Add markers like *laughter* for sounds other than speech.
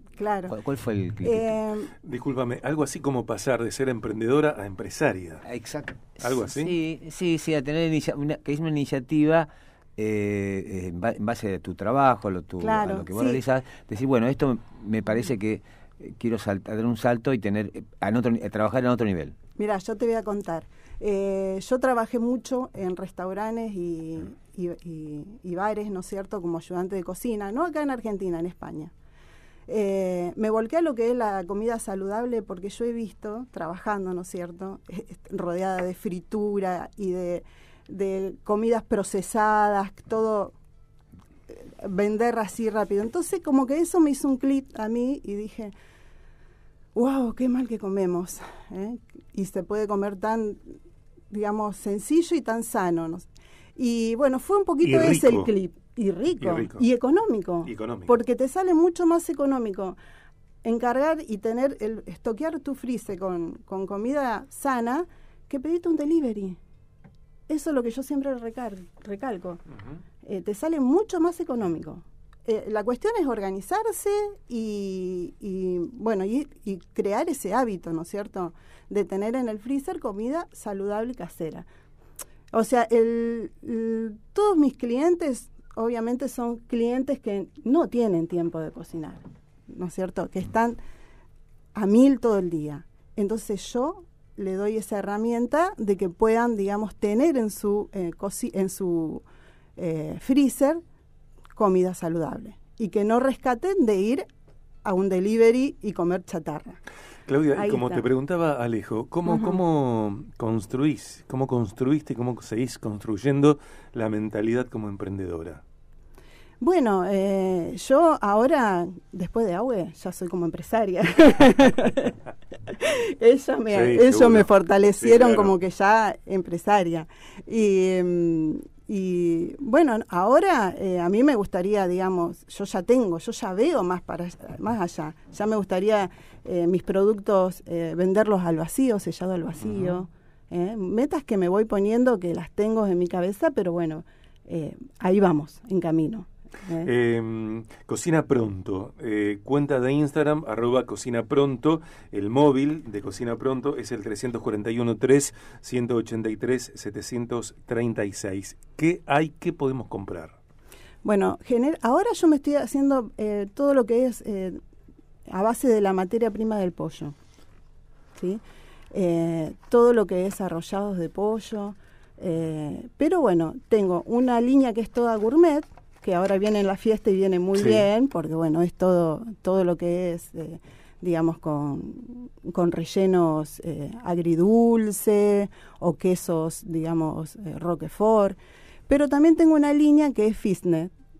Claro. ¿Cuál, fue el eh, Discúlpame, algo así como pasar de ser emprendedora a empresaria. Exacto. ¿Algo así? Sí, sí, sí, a tener una, que es una iniciativa eh, en, base a tu trabajo, lo, tu, a lo que vos realizas, decir, bueno, esto me parece que eh, quiero dar un salto y tener eh, eh, trabajar en otro nivel. Mira, yo te voy a contar. yo trabajé mucho en restaurantes y, bares, ¿no es cierto?, como ayudante de cocina, no acá en Argentina, en España. Me volqué a lo que es la comida saludable porque yo he visto, trabajando, ¿no es cierto?, *laughs* rodeada de fritura y de de comidas procesadas, todo eh, vender así rápido. Entonces como que eso me hizo un clic a mí y dije, wow, qué mal que comemos. ¿eh? Y se puede comer tan, digamos, sencillo y tan sano. Y bueno, fue un poquito ese el clip. Y rico, y económico, Porque te sale mucho más económico encargar y tener, el estoquear tu freezer con, con comida sana que pedirte un delivery. Eso es lo que yo siempre recalco. Eh, te sale mucho más económico. Eh, la cuestión es organizarse y, bueno y, crear ese hábito, ¿no es cierto? De tener en el freezer comida saludable y casera. O sea, el, todos mis clientes, obviamente, son clientes que no tienen tiempo de cocinar, ¿no es cierto? Que están a mil todo el día. Entonces yo le doy esa herramienta de que puedan, digamos, tener en su, eh, en su eh, freezer comida saludable y que no rescaten de ir a un delivery y comer chatarra. Claudia, y como te preguntaba Alejo, ¿cómo, ¿cómo construís, cómo construiste, cómo seguís construyendo la mentalidad como emprendedora? Bueno, eh, yo ahora, después de Agüe, ya soy como empresaria. *laughs* ellos me, ellos me fortalecieron como que ya empresaria. Y, em, y bueno, ahora eh, a mí me gustaría, digamos, yo ya tengo, yo ya veo más, para, más allá. Ya me gustaría eh, mis productos venderlos al vacío, sellado al vacío. metas que me voy poniendo, que las tengo en mi cabeza, pero bueno, ahí vamos, en camino. Eh, cocina Pronto, eh, cuenta de Instagram, arroba Cocina Pronto, el móvil de Cocina Pronto es el 341-3-183-736. ¿Qué hay? ¿Qué podemos comprar? Bueno, ahora yo me estoy haciendo eh, todo lo que es a base de la materia prima del pollo. ¿sí? todo lo que es arrollados de pollo. pero bueno, tengo una línea que es toda gourmet, que ahora viene en la fiesta y viene muy bien, porque bueno, es todo, todo lo que es, eh, digamos, con, con rellenos eh, agridulce o quesos, digamos, eh, roquefort. Pero también tengo una línea que es Fitness,